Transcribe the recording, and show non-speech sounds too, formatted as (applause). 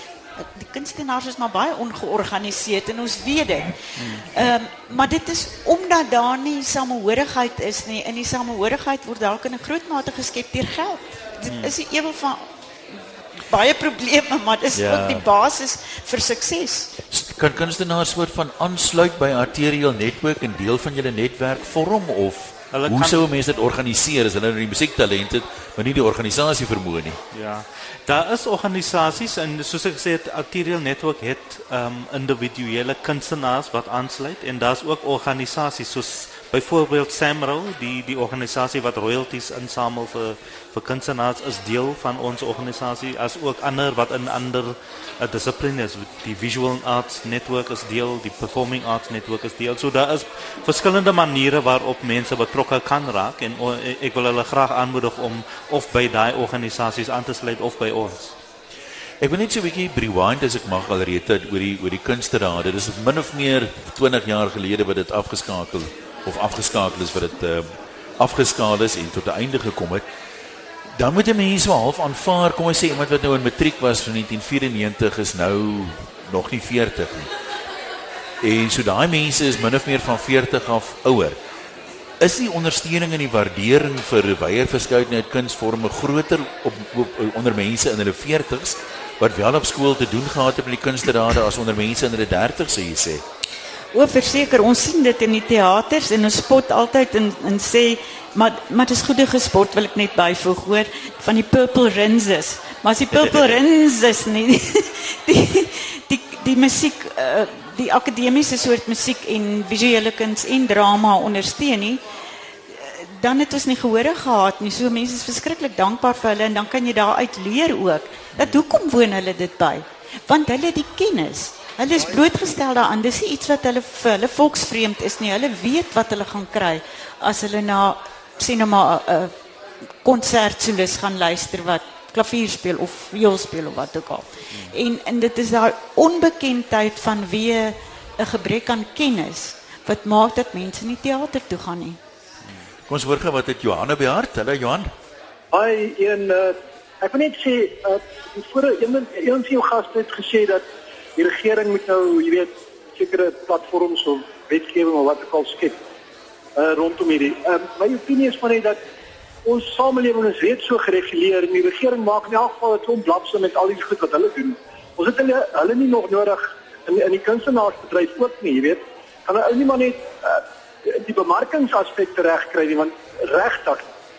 die kunstenaars is maar baie ongeorganiseerd en ons weet dit. Ehm um, maar dit is omdat daar nie samehorigheid is nie. In die samehorigheid word dalk in 'n groot mate geskep deur geld. Dit is die ewel van baie probleme, maar dis Ja. ook die basis vir sukses. Kan kunstenaars soort van aansluit by Arterial Network en deel van julle netwerk vorm of Hulle hoe kan- sou 'n mens dit organiseer as hulle nou die musiektalent het, maar nie die organisasie vermoë nie? Ja. Daar is organisasies en soos ek gesê het Arterial Network het um individuele kunstenaars wat aansluit en daar's ook organisasies soos byvoorbeeld Samro, die die organisasie wat royalties insamel vir vir kunstenaars is deel van ons organisasie as ook ander wat in ander uh, dissiplines die Visual Arts Network is deel, die Performing Arts Network is deel. So daar is verskillende maniere waarop mense betrokke kan raak en o, ek wil hulle graag aanmoedig om of by daai organisasies aan te sluit of by ons. Ek wil net so 'n bietjie rewind as ek mag alreeds oor die oor die kunsterade. Dis min of meer 20 jaar gelede wat dit afgeskakel of afgeskakel is wat dit uh, afgeskaal is en tot 'n einde gekom het. Dan moet 'n mens so half aanvaar, kom ons sê iemand wat nou in matriek was van 1994 is nou nog nie 40 nie. En so daai mense is min of meer van 40 af ouer. Is die ondersteuning en die waardering vir 'n wyeer verskeidenheid kunsvorme groter op, op onder mense in hulle 40s wat wel op skool te doen gehad het met die kunsterade as onder mense in hulle 30s sê jy sê? O, verseker, ons sien dit in die teaters en ons spot altyd en en sê maar maar dis goeie gespot wil ek net byvoeg hoor van die Purple Rinses. Maar as die Purple (laughs) Rinses nie (laughs) die die die, musiek uh, die akademiese soort musiek en visuele kuns en drama ondersteun nie dan het ons nie gehore gehad nie. So mense is verskriklik dankbaar vir hulle en dan kan jy daaruit leer ook. Dat hoekom woon hulle dit by? Want hulle het die kennis. Hulle is blootgestel daaraan. Dis nie iets wat hulle vir hulle volksvreemd is nie. Hulle weet wat hulle gaan kry as hulle na sien nou maar 'n konsertsolis gaan luister wat klavier speel of viool speel of wat ook al. En en dit is daai onbekendheid van wie 'n gebrek aan kennis wat maak dat mense nie teater toe gaan nie. Kom ons hoor gou wat het Johan op die hart. Hallo Johan. Hi, een uh, ek wil net sê uh, voor een een van jou gaste het gesê dat die regering moet nou, jy weet, sekere platforms of wetgewing of wat ook al skep uh, rondom hierdie. Uh, my opinie is maar net dat ons samelewing is reeds so gereguleer en die regering maak in elk geval 'n klomp blapse met al die goed wat hulle doen. Ons het hulle hulle nie nog nodig in in die kunstenaarsbedryf ook nie, jy weet. Kan hulle nie maar net uh, die bemarkingsaspekte regkry nie, want regtig